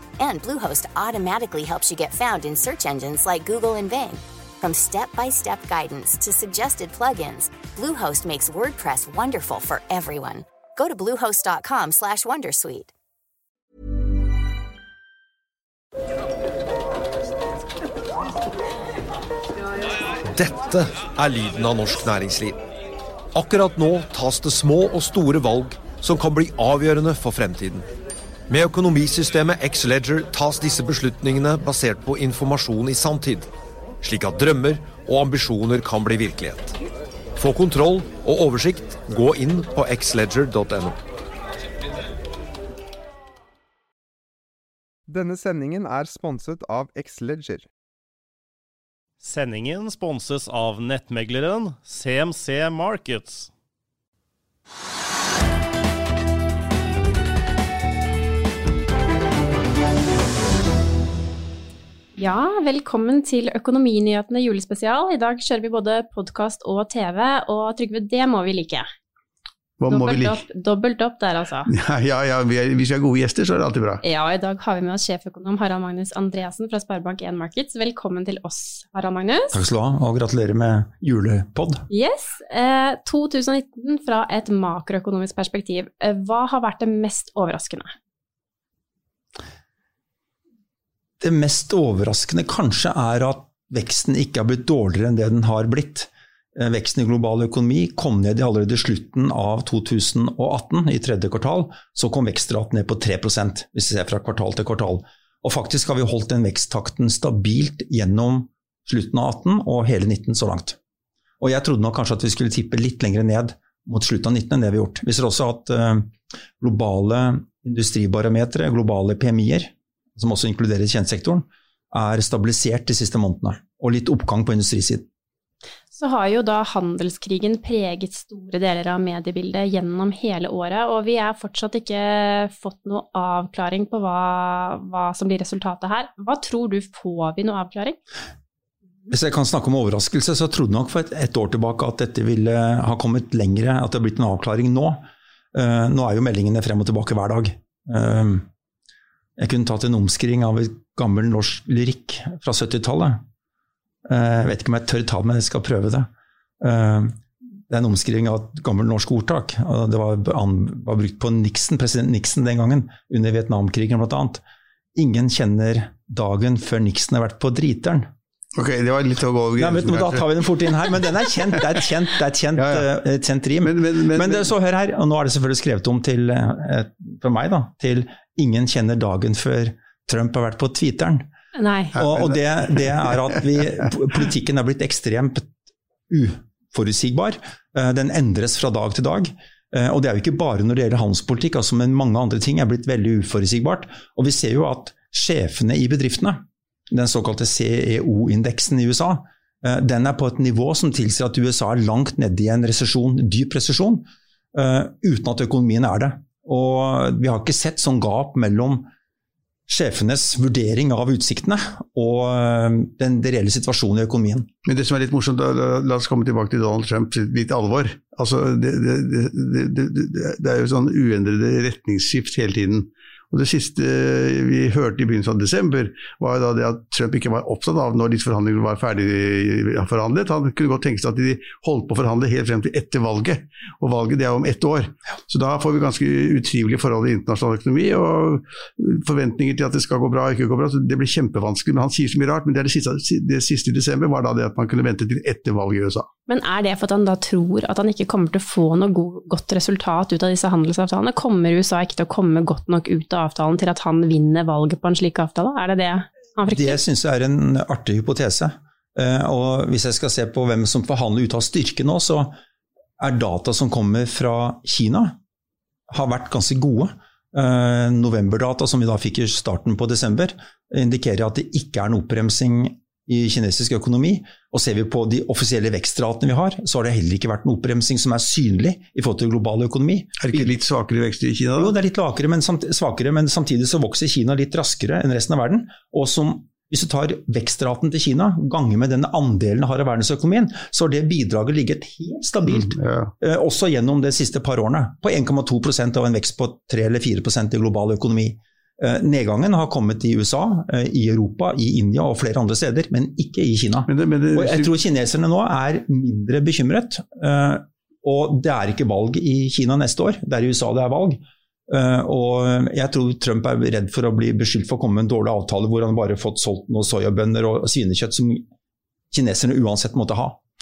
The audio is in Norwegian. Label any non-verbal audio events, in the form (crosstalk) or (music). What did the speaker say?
And Bluehost automatically helps you get found in search engines like Google and Bing. From step-by-step guidance to suggested plugins, Bluehost makes WordPress wonderful for everyone. Go to bluehost.com/wondersuite. Dette er lyden av norsk næringsliv. Akkurat nå tas det små og store valg som kan bli avgjørende for fremtiden. Med økonomisystemet X-Leger tas disse beslutningene basert på informasjon i sanntid, slik at drømmer og ambisjoner kan bli virkelighet. Få kontroll og oversikt, gå inn på xledger.no. Denne sendingen er sponset av Xledger. Sendingen sponses av nettmegleren CMC Markets. Ja, velkommen til Økonominyhetene julespesial. I dag kjører vi både podkast og TV, og Trygve, det må vi like. Hva må vi Dobbelt like? opp, dobbelt opp der, altså. (laughs) Ja, ja, ja vi er, hvis vi er gode gjester, så er det alltid bra. Ja, og i dag har vi med oss sjeføkonom Harald Magnus Andreassen fra Sparebank1 Markets. Velkommen til oss, Harald Magnus. Takk skal du ha, og gratulerer med julepod. Yes, eh, 2019 fra et makroøkonomisk perspektiv. Eh, Hva har vært det mest overraskende? Det mest overraskende kanskje er at veksten ikke har blitt dårligere enn det den har blitt. Eh, Veksten i global økonomi kom ned i allerede slutten av 2018, i tredje kvartal. Så kom vekstraten ned på 3% hvis vi ser fra kvartal til kvartal. Og faktisk har vi holdt den veksttakten stabilt gjennom slutten av 18 og hele 19 så langt. Og jeg trodde nok kanskje at vi skulle tippe litt lenger ned mot slutten av 19 enn det vi har gjort. Vi ser også at eh, globale industribarometre, globale PMI-er, som også inkluderer tjenestesektoren, er stabilisert de siste månedene. Og litt oppgang på industrisiden. Så har jo da handelskrigen preget store deler av mediebildet gjennom hele året, og vi er fortsatt ikke fått noe avklaring på hva, hva som blir resultatet her. Hva tror du, får vi noe avklaring? Hvis jeg kan snakke om overraskelse, så trodde nok for et, et år tilbake at dette ville ha kommet lengre, at det har blitt en avklaring nå. Uh, nå er jo meldingene frem og tilbake hver dag. Uh, jeg kunne tatt en omskriving av et gammel norsk lyrikk fra 70-tallet. Eh, jeg vet ikke om jeg tør ta det, men jeg skal prøve det. Eh, det er en omskriving av et gammelt norsk ordtak. Det var, var brukt på Nixon, president Nixon den gangen, under Vietnamkrigen bl.a. Ingen kjenner dagen før Nixon har vært på driteren. Ok, det var litt å gå over grensen. da tar vi den fort inn her, men den er kjent. Det er et kjent, det er et kjent, Ja, ja. eh, et kjent rim. Men, men, men, Men så hør her, og nå er det selvfølgelig skrevet om til, for meg, da, til ingen kjenner dagen før Trump har vært på tweeteren. Nei. Og, og det, det er at vi, politikken er blitt ekstremt uforutsigbar. Eh, Den endres fra dag til dag. Eh, Og det er jo ikke bare når det gjelder handelspolitikk, altså, men mange andre ting er blitt veldig uforutsigbart. Og vi ser jo at sjefene i bedriftene, den såkalte CEO-indeksen i USA, eh, den er på et nivå som tilsier at USA er langt nede i en resesjon, dyp resesjon, eh, uten at økonomien er det. Og vi har ikke sett sånn gap mellom sjefenes vurdering av utsiktene og eh, den, den reelle situasjonen i økonomien. men det som er litt morsomt, da, la, la oss komme tilbake til Donald Trump, litt alvor. Altså, det, det, det, det er jo sånn uendrede retningsskift hele tiden. Og Det siste vi hørte i begynnelsen av desember, var jo da det at Trump ikke var opptatt av når disse forhandlingene var ferdig forhandlet. Han kunne godt tenke seg at de holdt på å forhandle helt frem til etter valget. Og valget det er om ett år. Så da får vi ganske utrivelige forhold i internasjonal økonomi. og Forventninger til at det skal gå bra og ikke gå bra. så Det blir kjempevanskelig. Men han sier så mye rart. Men det, det, siste, det siste i desember var da det at man kunne vente til etter valget i USA. Men er det for at han da tror at han ikke kommer til å få noe god, godt resultat ut av disse handelsavtalene? Kommer USA ikke til å komme godt nok ut av avtalen til at han vinner valget på en slik avtale? Er det det han frykter? Det syns jeg er en artig hypotese. Eh, Og hvis jeg skal se på hvem som forhandler ut av styrke nå, så er data som kommer fra Kina, har vært ganske gode. Eh, Novemberdata som vi da fikk i starten på desember, indikerer at det ikke er en oppbremsing i kinesisk økonomi. Og ser vi på de offisielle vekstratene vi har, så har det heller ikke vært en oppbremsing som er synlig i forhold til global økonomi. Er det ikke litt svakere vekst i Kina? Da? Jo, det er litt svakere men, svakere, men samtidig så vokser Kina litt raskere enn resten av verden. Og som, hvis du tar vekstraten til Kina, ganger med den andelen har av verdensøkonomien, så har det bidraget ligget helt stabilt, Ja. eh, også gjennom de siste par årene. På 1,2% av en vekst på 3 eller 4% i global økonomi. Eh, Nedgangen har kommet i USA, eh, i Europa, i India og flere andre steder, men ikke i Kina. Men det, men det, Og jeg tror kineserne nå er mindre bekymret. eh, Og det er ikke valg i Kina neste år, det er i USA det er valg. Og jeg tror Trump er redd for å bli beskyldt for å komme med en dårlig avtale hvor han bare har fått solgt noen soyabønner og svinekjøtt som kineserne uansett måtte ha.